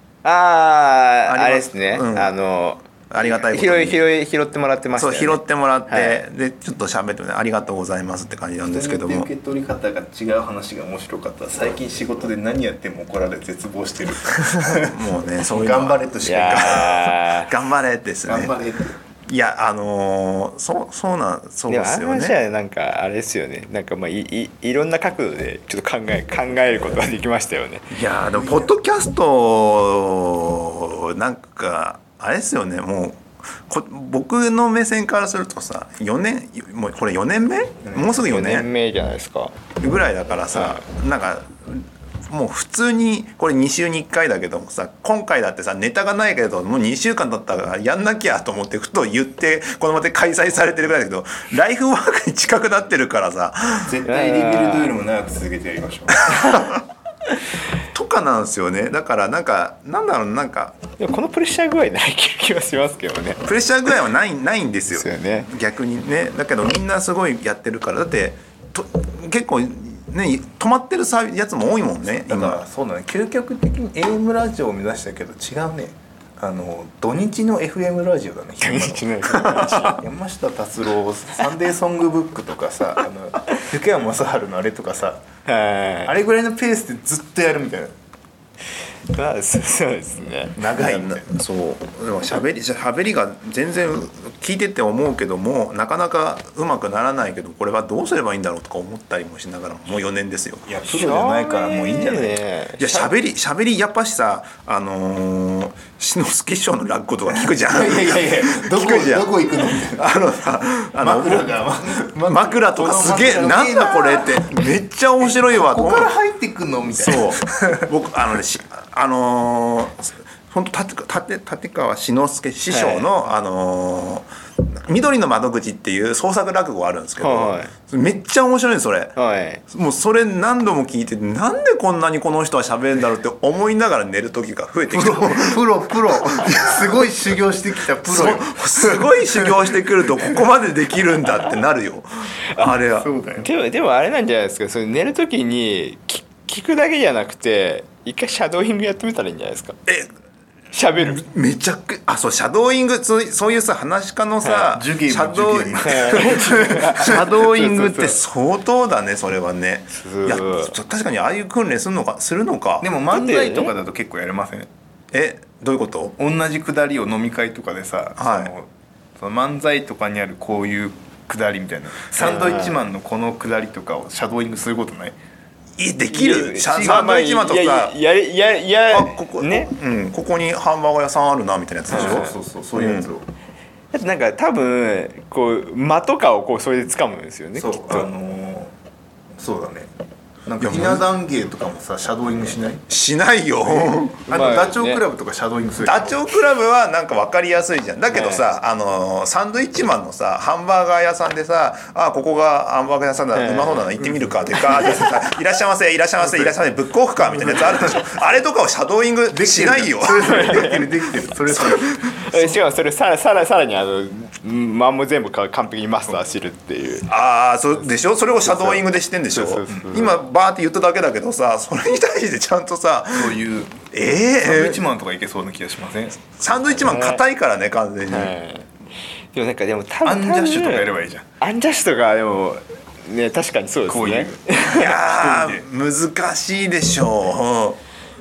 あありまあすあれですね、うんあのありがたいことに拾い拾い拾ってもらってましたそようね拾ってもらって、はでちょっと喋ってもねありがとうございますって感じなんですけども受け取り方が違う話が面白かった最近仕事で何やっても怒られ絶望 してるもう ねそういうのは頑張れとしいか言わないや頑張れですね頑張れいやあのーそうそうなん そーうででもあすのよ話ねはなんかあれですよねなんかまあいいいろんな角度でちょっと考え 考えることができましたよねいやでもポッドキャストなんかあれですよねもうこ僕の目線からするとさ4年もうこれ4年目もうすぐ4 4年年目じゃないですかぐらいだからさ、なんかもう普通にこれ2週に1回だけどもさ今回だってさネタがないけどもう2週間経ったからやんなきゃと思ってふと言ってこのまで開催されてるぐらいだけどライフワークに近くなってるからさ絶対リビルドよりも長く続けてやりましょうとかなんですよねだからなんかなんだろうなんかでもこのプレッシャー具合ない気がしますけどね プレッシャーぐらいはないないんですでよすよね逆にねだけどみんなすごいやってるからだってと結構ね止まってるさやつも多いもんねだか今らそうだね究極的に AM ラジオを目指したけど違うねあの土日の FM ラジオだ ね昼間の山下達郎「サンデーソングブック」とかさあの福山雅治のあれとかさあ はれぐらいのペースでずっとやるみたいないまあそうそうですね長いみたいななそうでも喋り喋りが全然聞いてて思うけどもなかなかうまくならないけどこれはどうすればいいんだろうとか思ったりもしながらももう4年ですよいやプロじゃないからもういいんじゃないねいや喋り喋りやっぱしさあのー、篠介師匠の落語とか聞くじゃんいやいやいやどこ聞くじゃんどこ行くのみたいなあのさあの枕がま枕とかすげえこのなん枕だこれってめっちゃ面白いわとここ思うから入ってくのみたいなそう僕あのねしあの本当立立立川志の輔師匠の、あのー緑の窓口」っていう創作落語あるんですけど、はめっちゃ面白いんですそれ。はいもうそれ何度も聞いてなんでこんなにこの人は喋るんだろうって思いながら寝る時が増えてきた プロプロすごい修行してきたプロよそすごい修行してくるとここまでできるんだってなるよあれはそうだよでもでもあれなんじゃないですかそれ寝るときにき聞くだけじゃなくて一回シャドーイングやってみたらいいんじゃないですかえ喋るめちゃくあそうシャドーイングそういそういうさ話し家のさ、授シ業ャドー授業シャドーイングって相当だねそれはねごいいやちょ確かにああいう訓練するのかするのかでも漫才とかだと結構やれませんえどういうこと同じくだりを飲み会とかでさ、はいそのその漫才とかにあるこういうくだりみたいなサンドイッチマンのこのくだりとかをシャドーイングすることないえできるシャいやシャドーイングとかいやいやいやいやあここ,、ねうん、ここにハンバーガー屋さんあるなみたいなやつでしょ、そうそうそうそういうやつを、だってなんか多分こう間とかをこうそれで掴むんですよねそうきっあとのーそうだねなんかいやひな壇芸とかもさシャドーイングしないしないよあまあとねダチョウ倶楽部とかシャドーイングするダチョウ倶楽部はなんか分かりやすいじゃんだけどさ、あのーサンドイッチマンのさハンバーガー屋さんでさ「あここがハンバーガー屋さんだ、ええうまそうだな行ってみるか」ってガーってさ「いらっしゃいませいらっしゃいませいらっしゃいませブックオフか」みたいなやつあるでしょあれとかをシャドーイングしないよできてるできてるそれそれえしかもそれさらさらさらにあの間も全部か完璧にマスターしてるっていう ああそうでしょそれをシャドーイングでしてんでしょそうそうそう今バーって言っただけだけどさそれに対してちゃんとさそういうえサンドイえッチマンとかいけそうな気がしませんサンドイッチマン硬いからね完全に、はいでもなんかでも多分アンジャッシュとかやいればいいじゃんアンジャッシュとかでもね確かにそうですねこういういやー難しいでしょう、うん